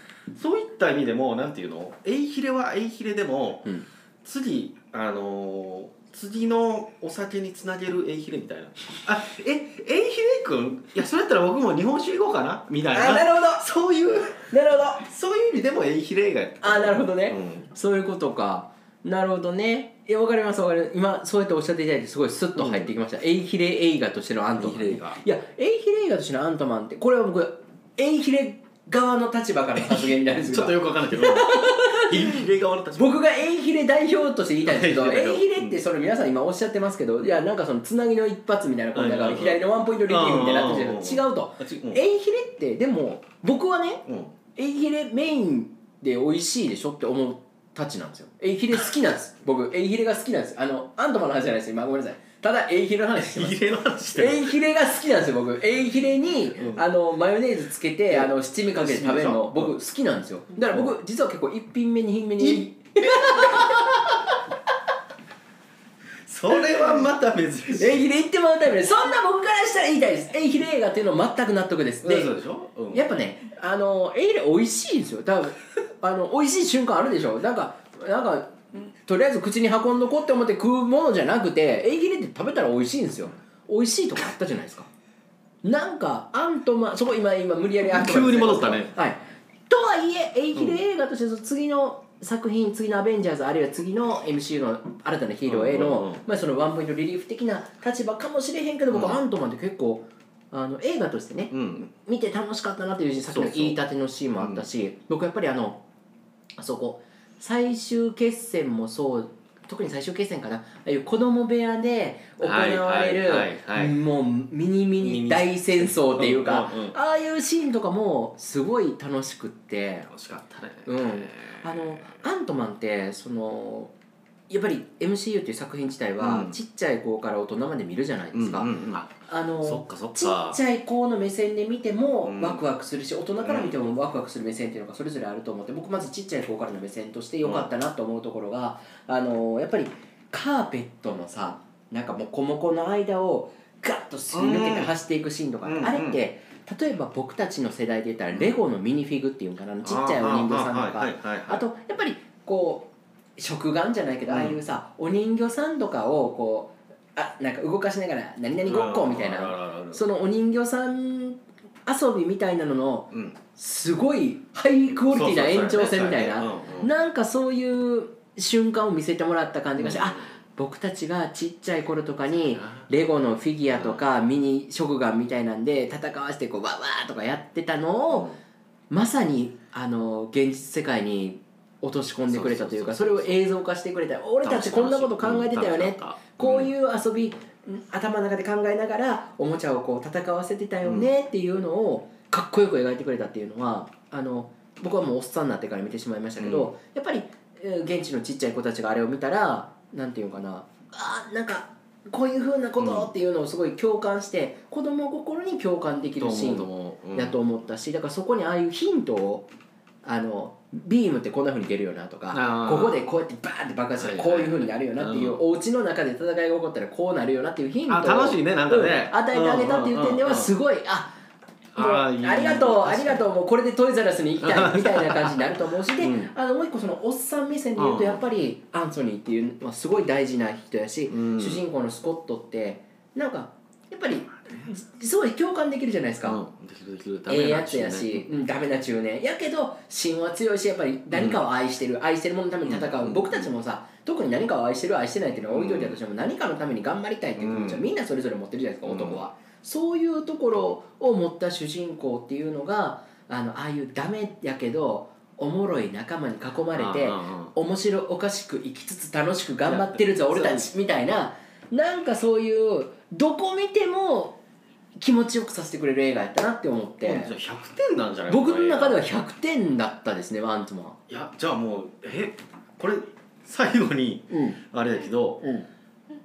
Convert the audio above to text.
そういった意味でもなんていうのえいひれはえいひれでもうん次あのー次のお酒につなげるえいひれみたいなあええいひれくんいやそれやったら僕も日本酒行こうかなみたいなるほどそういうなるほどそういう意味でもえいひれがあなるほどねうんそういうことかなるほどねいやわかりますわかります今そうやっておっしゃっていただいてすごいスッと入ってきました、エイヒレ映画としてのアントマンねエイヒレ映画いやエイヒレ映画としてのアントマンってこれは僕エイヒレ側の立場からの発言になるんですけちょっどとよくわかんないけ どえいひれが終わった僕がエイヒレ代表として言いたいんですけどエエイイヒヒレレってそれ皆さん今おっしゃってますけどいやなんかそのつなぎの一発みたいなこうなんうかん左のワンポイントリティーみたいになってるけどう違うとあちうんエイヒレってでも僕はねうんエイヒレメインで美味しいでしょって思うたちなんですよエイヒレ好きなんです 僕エイヒレが好きなんですあのアントマンの話じゃないです今ごめんなさいただエイヒレの話してま えいすひれの話してるエイヒレが好きなんですよ僕エイヒレに、うんあのマヨネーズつけて、うんあの七味かけて食べるの七味か僕好きなんですよだから僕、実は結構一品目二品目いにそれはまた珍しいエイヒレ行ってもらうタイプでそんな僕からしたら言いたいですエイヒレ映画っていうのは全く納得ですでそうでしょ、うんやっぱねあのエイヒレ美味しいんですよ多分 あの美味しい瞬間あるでしょなんかなんかとりあえず口に運んどこうって思って食うものじゃなくてエイヒレって食べたら美味しいんですよ美味しいとかあったじゃないですかなんかアントマンそこ今今無理やりアントマン急に戻ったねはいとはいえエイヒレ映画としてその次の作品、次のアベンジャーズあるいは次の MCU の新たなヒーローへの、うんうんうんまあ、そのワンポイントリリーフ的な立場かもしれへんけど僕、うんアントマンって結構あの映画としてね、うん見て楽しかったなというさっきそうのそう言い立てのシーンもあったし、僕やっぱりあのあそこ最終決戦もそう特に最終決戦かなああいう子供部屋で行われる、はいはいはいはいもうミニミニ大戦争っていうかうんうんうんああいうシーンとかもすごい楽しくって楽しかったねうんあのアントマンってそのやっぱり MCU っていう作品自体は、うんちっちゃい子から大人まで見るじゃないですか。うんうんうんああのそっかそっかちっちゃい子の目線で見てもうんワクワクするし、大人から見てもワクワクする目線っていうのがそれぞれあると思って僕まずちっちゃい子からの目線として良かったなと思うところが、あのーやっぱりカーペットのさなんかモコモコの間をガッとすり抜けて走っていくシーンとか、うんあれって例えば僕たちの世代で言ったらレゴのミニフィグっていうんかなあのちっちゃいお人形さんとかあーはいはいはいはいあとやっぱりこう食玩じゃないけど、うんああいうさお人形さんとかをこうあなんか動かしながら「何々ごっこ」みたいあるあなるあるそのお人形さん遊びみたいなののうんすごいハイクオリティな延長戦みたいなななんかそういう瞬間を見せてもらった感じがして、あ僕たちがちっちゃい頃とかにレゴのフィギュアとかミニ食玩みたいなんで戦わせてこうわーわーとかやってたのをまさにあの現実世界に落とし込んでくれたというかそそうれそうをそうそう映像化してくれた俺たちこんなこと考えてたよねこういうう遊びん頭の中で考えながらおもちゃをこう戦わせてたよねっていうのをかっこよく描いてくれたっていうのはあの僕はもうおっさんになってから見てしまいましたけど、やっぱりえー現地のちっちゃい子たちがあれを見たらなんていうのかなあーなんかこういうふうなことっていうのをすごい共感して、子供心に共感できるシーンンだと思ったしだからそこにああいうヒントをあのビームってこんなふうに出るよなとかあーここでこうやってバーンって爆発したらはいはいこういうふうになるよなっていう、うんお家の中で戦いが起こったらこうなるよなっていうヒントをあ楽しいねなんかうんね与えてあげたっていう点ではすごい、あもうあーいいありがとうあ確かにりがとうもうこれでトイザらスに行きたいみたいな感じになると思うしで、うんあのもう一個そのおっさん目線で言ううんとやっぱりアンソニーっていう、まあ、すごい大事な人やし、うん主人公のスコットってなんかやっぱりすごい共感できるじゃないですか。うんできるできるええやつやし、うん、ダメな中年やけど芯は強いしやっぱり何かを愛してる、愛してるもののために戦う、うん僕たちもさ特に何かを愛してる愛してないっていうのは置いといたとしても、何かのために頑張りたいっていう気持ちはうんみんなそれぞれ持ってるじゃないですか、うん男はそういうところを持った主人公っていうのがあのああいうダメやけどおもろい仲間に囲まれて、うんうんうん面白おかしく生きつつ楽しく頑張ってるぞ俺たちみたいななんかそういうどこ見ても気持ちよくさせてくれる映画やったなって思っじゃてあ100点なんじゃない僕の中ではこ100点だったですねワントマれいやじゃあもうえこれ最後にンうんあれだけどうん